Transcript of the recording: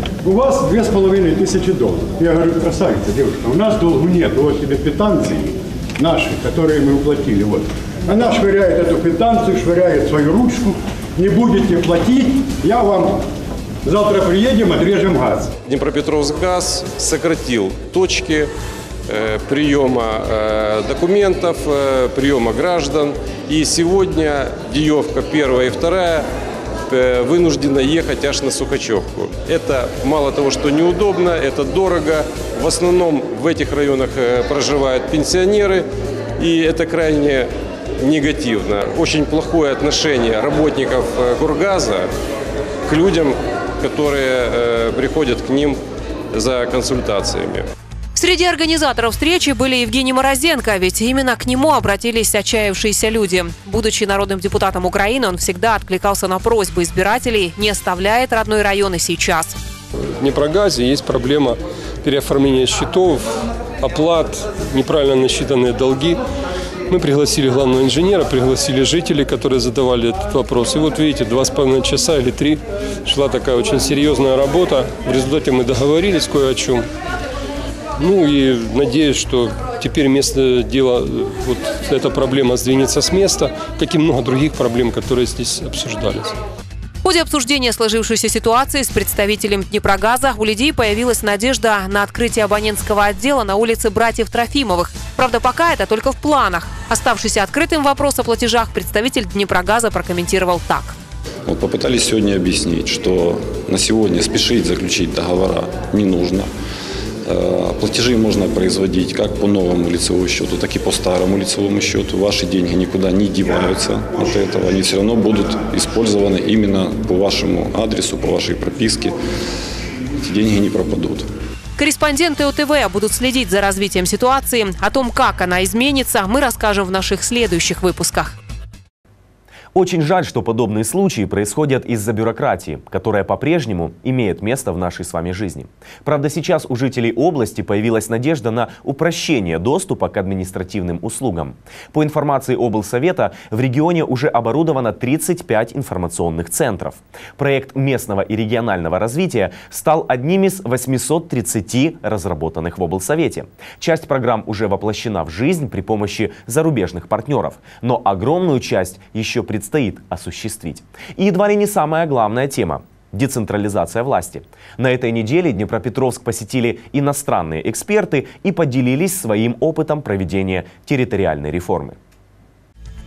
У вас две с половиной тысячи долларов. Я говорю, красавица, девушка, у нас долгу нет. Вот тебе квитанции наши, которые мы уплатили. Вот. Она швыряет эту квитанцию, швыряет свою ручку. Не будете платить, я вам завтра приедем, отрежем газ. Днепропетровск газ сократил точки приема э, документов, э, приема граждан. И сегодня Диевка первая и вторая вынуждена ехать аж на Сухачевку. Это мало того, что неудобно, это дорого. В основном в этих районах проживают пенсионеры, и это крайне негативно. Очень плохое отношение работников Кургаза к людям, которые приходят к ним за консультациями. Среди организаторов встречи были Евгений Морозенко, ведь именно к нему обратились отчаявшиеся люди. Будучи народным депутатом Украины, он всегда откликался на просьбы избирателей, не оставляет родной район и сейчас. В Днепрогазе есть проблема переоформления счетов, оплат, неправильно насчитанные долги. Мы пригласили главного инженера, пригласили жителей, которые задавали этот вопрос. И вот видите, два с половиной часа или три шла такая очень серьезная работа. В результате мы договорились кое о чем. Ну и надеюсь, что теперь место дела, вот эта проблема сдвинется с места, как и много других проблем, которые здесь обсуждались. В ходе обсуждения сложившейся ситуации с представителем Днепрогаза у людей появилась надежда на открытие абонентского отдела на улице братьев Трофимовых. Правда, пока это только в планах. Оставшийся открытым вопрос о платежах представитель Днепрогаза прокомментировал так. Вот попытались сегодня объяснить, что на сегодня спешить заключить договора не нужно. Платежи можно производить как по новому лицевому счету, так и по старому лицевому счету. Ваши деньги никуда не деваются от этого. Они все равно будут использованы именно по вашему адресу, по вашей прописке. Эти деньги не пропадут. Корреспонденты ОТВ будут следить за развитием ситуации. О том, как она изменится, мы расскажем в наших следующих выпусках. Очень жаль, что подобные случаи происходят из-за бюрократии, которая по-прежнему имеет место в нашей с вами жизни. Правда, сейчас у жителей области появилась надежда на упрощение доступа к административным услугам. По информации облсовета, в регионе уже оборудовано 35 информационных центров. Проект местного и регионального развития стал одним из 830 разработанных в облсовете. Часть программ уже воплощена в жизнь при помощи зарубежных партнеров, но огромную часть еще предстоит предстоит осуществить. И едва ли не самая главная тема децентрализация власти. На этой неделе Днепропетровск посетили иностранные эксперты и поделились своим опытом проведения территориальной реформы.